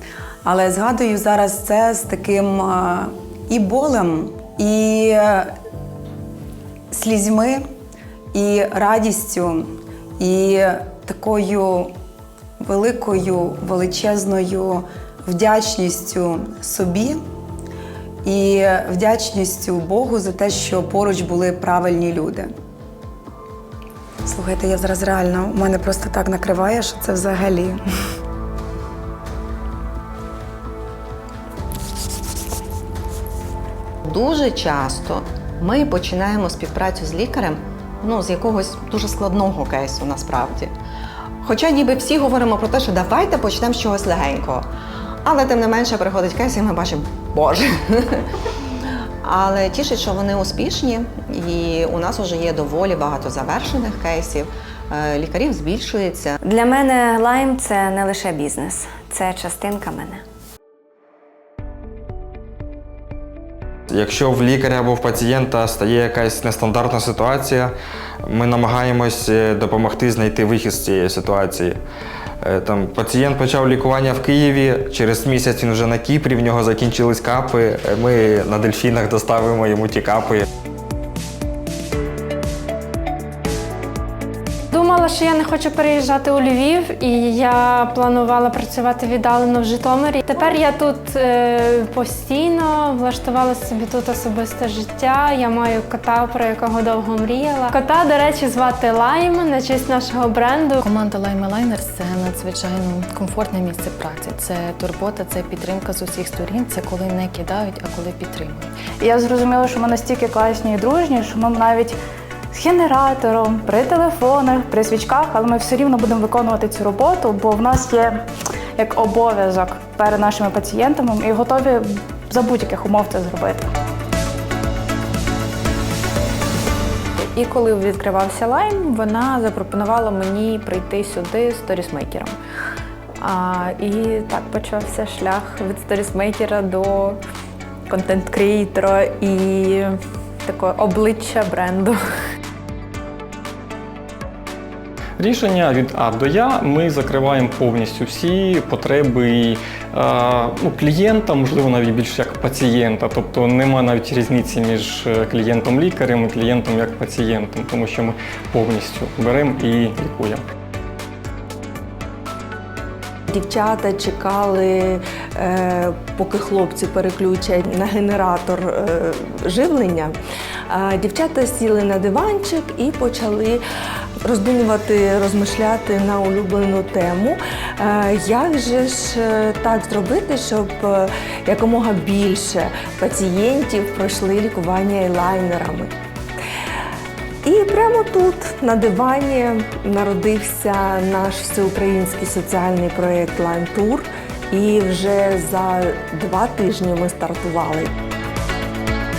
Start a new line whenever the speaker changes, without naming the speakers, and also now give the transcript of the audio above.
Але згадую зараз це з таким е, і болем, і е, слізьми, і радістю, і такою великою величезною вдячністю собі і вдячністю Богу за те, що поруч були правильні люди. Слухайте, я зараз реально, у мене просто так накриває, що це взагалі.
Дуже часто ми починаємо співпрацю з лікарем ну, з якогось дуже складного кейсу насправді. Хоча ніби всі говоримо про те, що давайте почнемо з чогось легенького. Але тим не менше приходить кейс, і ми бачимо, Боже. Але тішить, що вони успішні, і у нас вже є доволі багато завершених кейсів. Е, Лікарів збільшується.
Для мене лайм це не лише бізнес, це частинка мене.
Якщо в лікаря або в пацієнта стає якась нестандартна ситуація, ми намагаємось е, допомогти знайти вихід з цієї ситуації. Е, Там, пацієнт почав лікування в Києві, через місяць він вже на Кіпрі, в нього закінчились капи. Е, Ми на дельфінах доставимо йому ті капи.
Думала, що я не хочу переїжджати у Львів, і я планувала працювати віддалено в Житомирі. Тепер я тут е, постійно влаштувала собі тут особисте життя. Я маю кота, про якого довго мріяла. Кота, до речі, звати Лайм на честь нашого бренду.
Команда Lime Liners – це надзвичайно комфортне місце праці. Це турбота, це підтримка з усіх сторін. Це коли не кидають, а коли підтримують.
Я зрозуміла, що ми настільки класні і дружні, що ми навіть з генератором, при телефонах, при свічках, але ми все рівно будемо виконувати цю роботу, бо в нас є як обов'язок перед нашими пацієнтами і готові за будь-яких умов це зробити.
І коли відкривався лайм, вона запропонувала мені прийти сюди сторісмейкером. А, і так почався шлях від сторісмейкера до контент-креатора і такого обличчя бренду.
Рішення від А до Я ми закриваємо повністю всі потреби е, ну, клієнта, можливо, навіть більше як пацієнта. Тобто немає навіть різниці між е, клієнтом-лікарем і клієнтом як пацієнтом, тому що ми повністю беремо і лікуємо.
Дівчата чекали, е, поки хлопці переключать на генератор живлення. Дівчата сіли на диванчик і почали роздумувати, розмишляти на улюблену тему. Як же ж е, так зробити, щоб е, якомога більше пацієнтів пройшли лікування елайнерами? І прямо тут, на дивані, народився наш всеукраїнський соціальний проєкт Tour. І вже за два тижні ми стартували.